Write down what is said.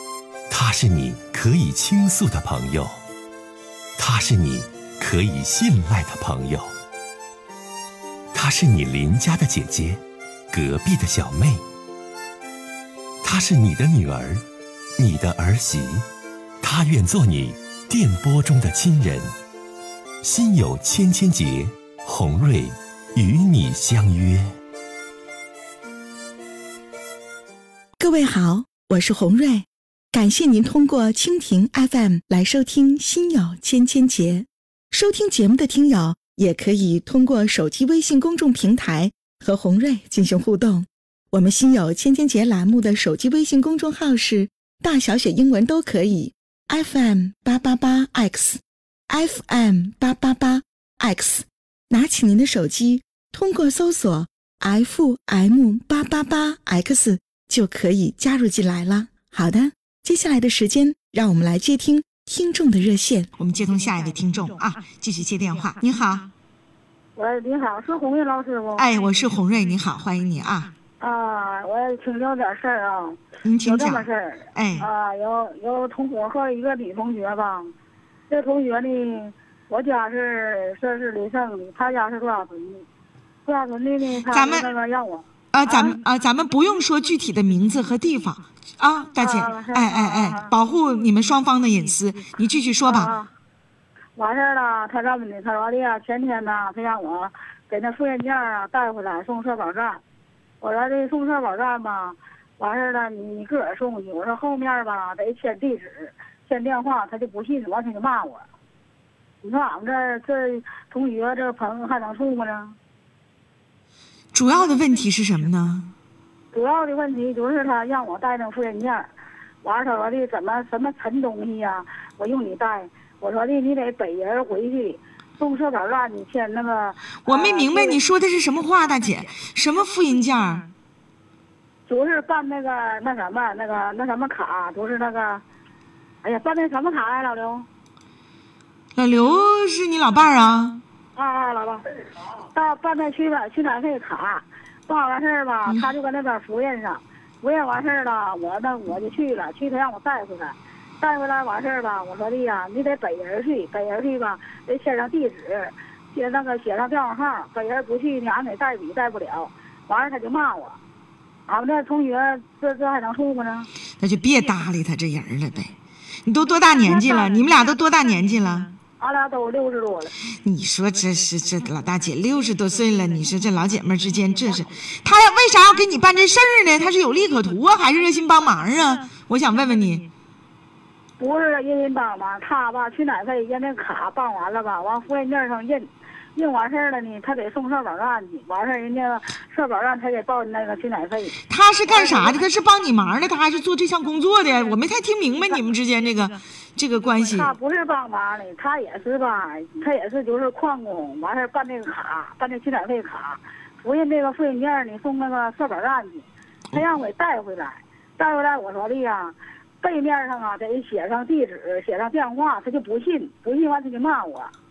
他是你可以倾诉的朋友，他是你可以信赖的朋友，她是你邻家的姐姐，隔壁的小妹，她是你的女儿，你的儿媳，她愿做你电波中的亲人。心有千千结，洪瑞与你相约。各位好，我是洪瑞，感谢您通过蜻蜓 FM 来收听《心有千千结》。收听节目的听友也可以通过手机微信公众平台和洪瑞进行互动。我们《心有千千结》栏目的手机微信公众号是大小写英文都可以，FM 八八八 X，FM 八八八 X。拿起您的手机，通过搜索 FM 八八八 X。就可以加入进来了。好的，接下来的时间，让我们来接听听众的热线。我们接通下一位听众啊，继续接电话。你好，喂，你好，是红瑞老师不？哎，我是红瑞，你好，欢迎你啊。啊，我请教点事儿啊。您请讲。有这么事儿。哎。啊，有有同我和一个女同学吧，这同学呢，我家是这是李胜的，他家是多少屯的？多少屯的呢？他那个让我。啊，咱们啊，咱们不用说具体的名字和地方啊，大姐，哎哎哎，保护你们双方的隐私，你继续说吧。完事儿了，他这么的，他说的呀，前天呢，他让我给那复印件啊带回来送社保站。我说这送社保站吧，完事儿了，你你自个儿送去。我说后面吧得签地址、签电话，他就不信，完他就骂我。你说俺们这这同学这朋友还能处吗呢？主要的问题是什么呢？主要的问题就是他让我带那复印件，完他说的怎么什么沉东西呀？我用你带，我说的你得北人回去送社保站，你签那个。我没明白你说的是什么话，大姐，什么复印件？就是办那个那什么那个那什么卡，就是那个，哎呀，办那什么卡呀，老刘。老刘是你老伴儿啊？啊啊，老伴。到办那取款取暖费卡，办完事儿吧，他就搁那边复印上，复印完事儿了，我那我就去了，去他让我带回来，带回来完事儿吧，我说的呀，你得本人去，本人去吧，得写上地址，写那个写上电话号，本人不去你，俺得代笔代不了，完了他就骂我，俺们那同学这这还能处吗呢？那就别搭理他这人了呗，你都多大年纪了？你们俩都多大年纪了？俺俩都六十多了，你说这是这老大姐六十多岁了，你说这老姐妹之间这是，她要为啥要给你办这事儿呢？她是有利可图啊，还是热心帮忙啊？我想问问你，不是热心帮忙，她吧去哪费人那卡办完了吧，往复印件上印。印完事儿了呢，他给送社保站去。完事儿，人家社保站他给报那个取奶费。他是干啥的？他是帮你忙的，他还是做这项工作的？我没太听明白你们之间这个这个关系。他不是帮忙的，他也是吧？他也是就是矿工。完事儿办那个卡，办那取奶费卡，复印那个复印件呢，送那个社保站去。他让我给带回来，带回来我说的呀，背面上啊得写上地址，写上电话，他就不信，不信完他就骂我。